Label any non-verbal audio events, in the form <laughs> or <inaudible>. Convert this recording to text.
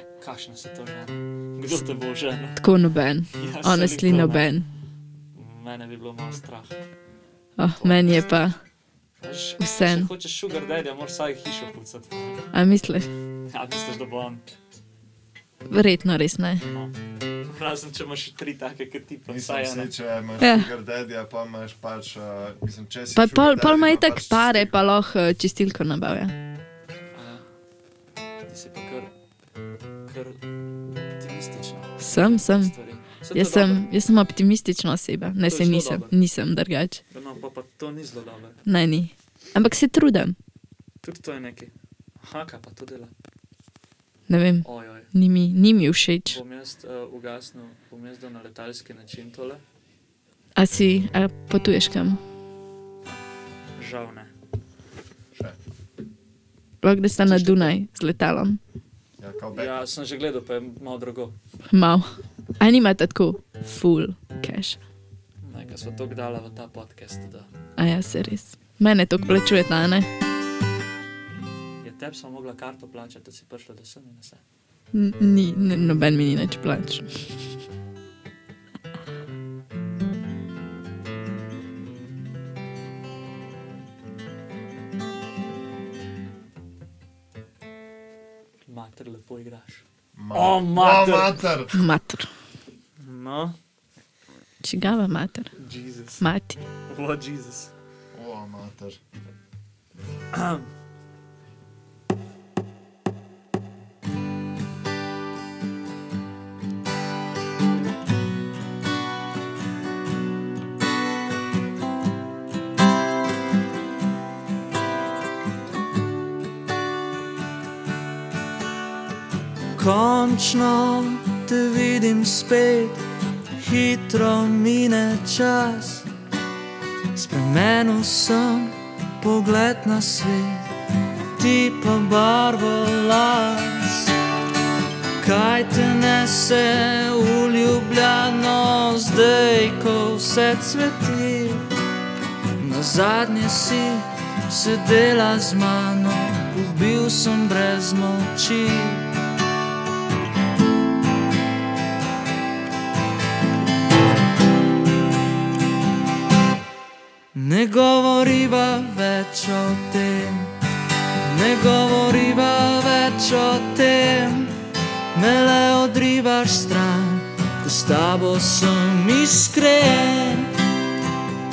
Kakšna se to žena? Kdo te bo žena? <laughs> tako noben. Ja, saj nikoli Honestly, ne. noben. Mene bi bilo malo strah. Oh, meni je pa, Veš, Vseeno. Če hočeš sugar daddy, moraš vsaj hišo pucati. a misliš, Ja, misliš, da bo on. verjetno res ne. No. Razen če imaš tri take, kot ti pa vsaj ena. če imaš Ja. daddy, pa imaš pač, uh, mislim, če si. Pa pol, pol ima itak pač pare, pa lahko eh, čistilko nabavlja. ja. Ti si pa kar, kar optimistična. Sem, sem. Stvari. Saj to je Jaz sem, dobro. jaz sem optimistična oseba, ne To je se zelo nisem, dobro. nisem drugače. Ja, No, pa, pa to ni zelo dobro. Ne, ni. Ampak se trudim, Tudi to je nekaj. Aha, kaj pa to dela. ne vem, Ojoj. ni mi, ni mi všeč. Bom jaz uh, ugasnil, bom jaz dal na letalski način tole. A si a potuješ kam? Žal ne. Lahko da sta na Dunaj z letalom. Ja, kao Ja, sem že gledal, pa je malo drugo. Mal. A nimate tako, full cash. Nekaj smo to dala v ta podcast, da A ja, se res. Mene to plačuje, a ne? je tebi samo mogla karto plačati, da si prišla do sem in vse. N- Ni, n- noben mi ni nič plač. Mater, lepo igraš. Ma- O, mater. O, mater. Mater. No, Čigava mater? Jezus. Mati. O, Jezus. O, mater. Končno te vidim spet, hitro mine čas. Spremenil sem pogled na svet, ti pa barvo las. Kaj te nese v ljubljeno, zdaj ko vse cveti? Na zadnje si sedela z mano, ubil sem brez moči. Ne govoriva več o tem, ne govoriva več o tem, me le odrivaš stran, ko s tabo sem iskren.